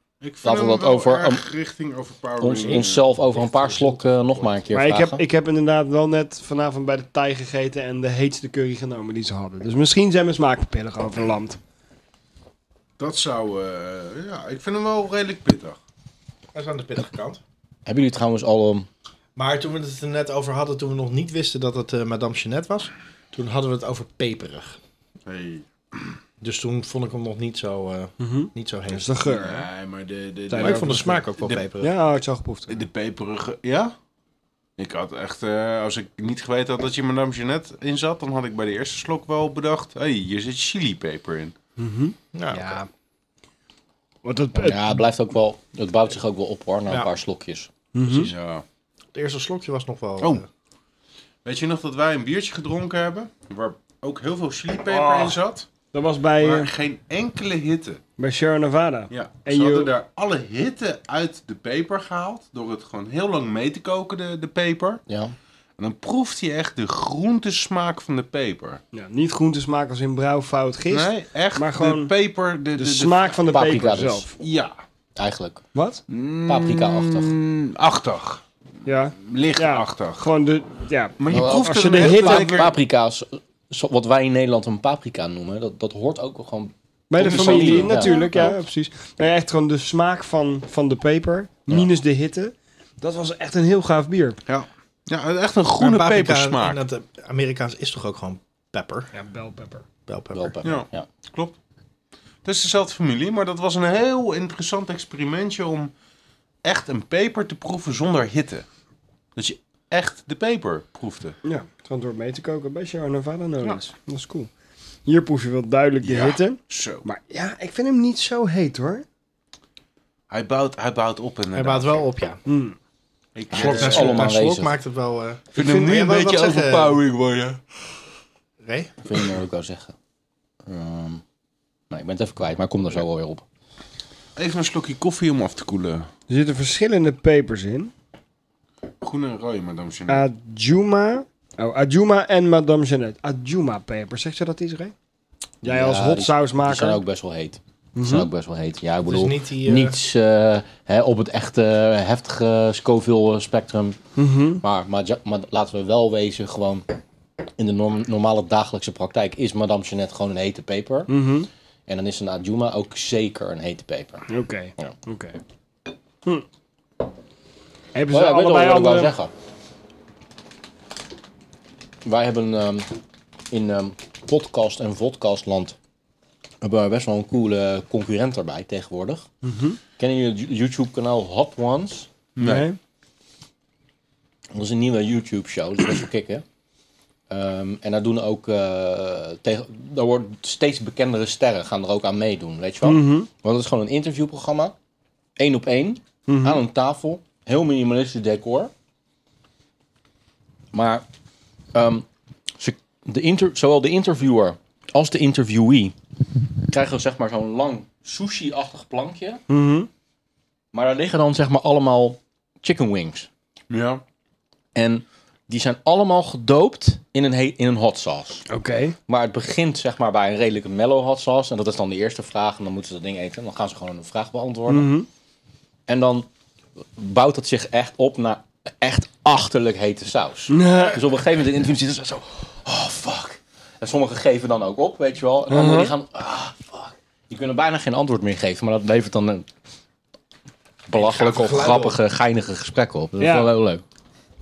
vind Laten we hem dat wel over- erg richting overpowering. ons, onszelf over een paar slokken eh, nog maar een keer Maar ik vragen. heb, ik heb inderdaad wel net vanavond bij de Thai gegeten en de heetste curry genomen die ze hadden. Dus misschien zijn mijn smaakpapillen gewoon verlamd. Dat zou... eh, ja, ik vind hem wel redelijk pittig. Dat is aan de pittige kant. Hebben jullie trouwens al... ehm, Eh, Maar toen we het er net over hadden, toen we nog niet wisten dat het eh, Madame Jeanette was, toen hadden we het over peperig. Hey. Dus toen vond ik hem nog niet zo, eh, niet zo Dat Dus heen. is de geur. hè? Nee, maar de... de, Maar ik vond de smaak ook wel de- peperig. Ja, ik zou geproefd hebben. De peperige... Ja? Ik had echt... eh, als ik niet geweten had dat je Madame Jeannette in zat... dan had ik bij de eerste slok wel bedacht... hé, hey, hier zit chilipeper in. Ja, oké. Ja. Want dat, Ja, het blijft ook wel, het bouwt zich ook wel op hoor, na een Ja. paar slokjes. Precies, ja. Het eerste slokje was nog wel... Oh. eh, Weet je nog dat wij een biertje gedronken hebben... waar ook heel veel chilipeper in zat... Dat was bij, maar eh, geen enkele hitte. bij Sierra Nevada. Ja, En ze hadden je- daar alle hitte uit de peper gehaald... door het gewoon heel lang mee te koken, de, de peper. Ja. En dan proeft je echt de groentesmaak van de peper. Ja, niet groentesmaak als in brouw, fout, gist. Nee, echt. maar de gewoon peper, de, de, de de- smaak van de Paprika peper dus. zelf. ja. Eigenlijk. Wat? Paprika-achtig. Mm, achtig. Ja, Lichtachtig. gewoon de... Ja, Maar je Wel, proeft als je er de echt hitte- wel Pa- weer- paprika's, zo- wat wij in Nederland een paprika noemen, dat, dat hoort ook wel gewoon... bij de Op de familie familie, ja. natuurlijk, ja, Ja. precies. Nee, echt gewoon de smaak van, van de peper, minus de hitte. Dat was echt een heel gaaf bier. Ja, echt een groene maar paprika pepersmaak. In het eh, Amerikaans is toch ook gewoon pepper? Ja, belpepper. Wel pepper. Wel, Ja. ja. Klopt. Het is dezelfde familie, maar dat was een heel interessant experimentje om echt een peper te proeven zonder hitte. Dat je echt de peper proefde. Ja, gewoon door mee te koken bij Sierra Nevada nodig. Dat is cool. Hier proef je wel duidelijk de Ja. hitte. Zo. Maar ja, ik vind hem niet zo heet hoor. Hij bouwt, hij bouwt op en Hij baat wel op, ja. Hmm. Ik Slok eh, na is slok, allemaal na slok aanwezig. maakt het wel... eh vind hem nu Ja, een wat- beetje wat zeggen- overpowering worden. Ray? Dat wil je nou ook wel zeggen. Ehm, nou, ik ben het even kwijt, maar ik kom er zo wel weer op. Even een slokje koffie om af te koelen. Er zitten verschillende pepers in. Groen en rooi, madame Jeannette. Ajuma. Oh, Ajuma en Madame Jeannette. Ajuma pepers. Zegt ze dat iets, Ray? Jij Ja, als die- hot Die zijn sausmaker. ook best wel heet. Die Mhm. zijn ook best wel heet. Ja, ik Dus bedoel, niet die... eh, niets eh, hè, op het echte heftige Scoville eh, spectrum. Mhm. Maar, maar, ja- maar laten we wel wezen, gewoon in de norm- normale dagelijkse praktijk is Madame Jeannette gewoon een hete peper. Mhm. En dan is een Adjuma ook zeker een hete peper. Oké. Ja. Oké. Hm. Hebben Oh ze ja, ik weet nog allebei wat ik wou andere... zeggen. Wij hebben ehm, in ehm, podcast en vodcastland hebben we best wel een coole concurrent erbij tegenwoordig. Mhm. Kennen jullie het YouTube kanaal Hot Ones? Nee. Dat is een nieuwe YouTube show, dat is best wel kicken. Ehm, en daar doen ook eh, tegen, daar worden steeds bekendere sterren gaan er ook aan meedoen, weet je wel? Mhm. Want het is gewoon een interviewprogramma, één op één, Mhm. aan een tafel, heel minimalistisch decor. Maar ehm, ze, de inter, zowel de interviewer als de interviewee krijgen zeg maar zo'n lang sushi-achtig plankje, Mhm. maar daar liggen dan zeg maar allemaal chicken wings. Ja. En die zijn allemaal gedoopt in een, he- in een hot sauce. Oké. Maar het begint zeg maar bij een redelijke mellow hot sauce. En dat is dan de eerste vraag. En dan moeten ze dat ding eten. En dan gaan ze gewoon een vraag beantwoorden. Mhm. En dan bouwt het zich echt op naar echt achterlijk hete saus. Nee. Dus op een gegeven moment in de interview zitten ze zo... Oh, fuck. En sommigen geven dan ook op, weet je wel. En Uh-huh. anderen die gaan... Ah, fuck. Die kunnen bijna geen antwoord meer geven. Maar dat levert dan een belachelijke of grappige, geinige gesprek op. Dat is Ja. wel heel leuk.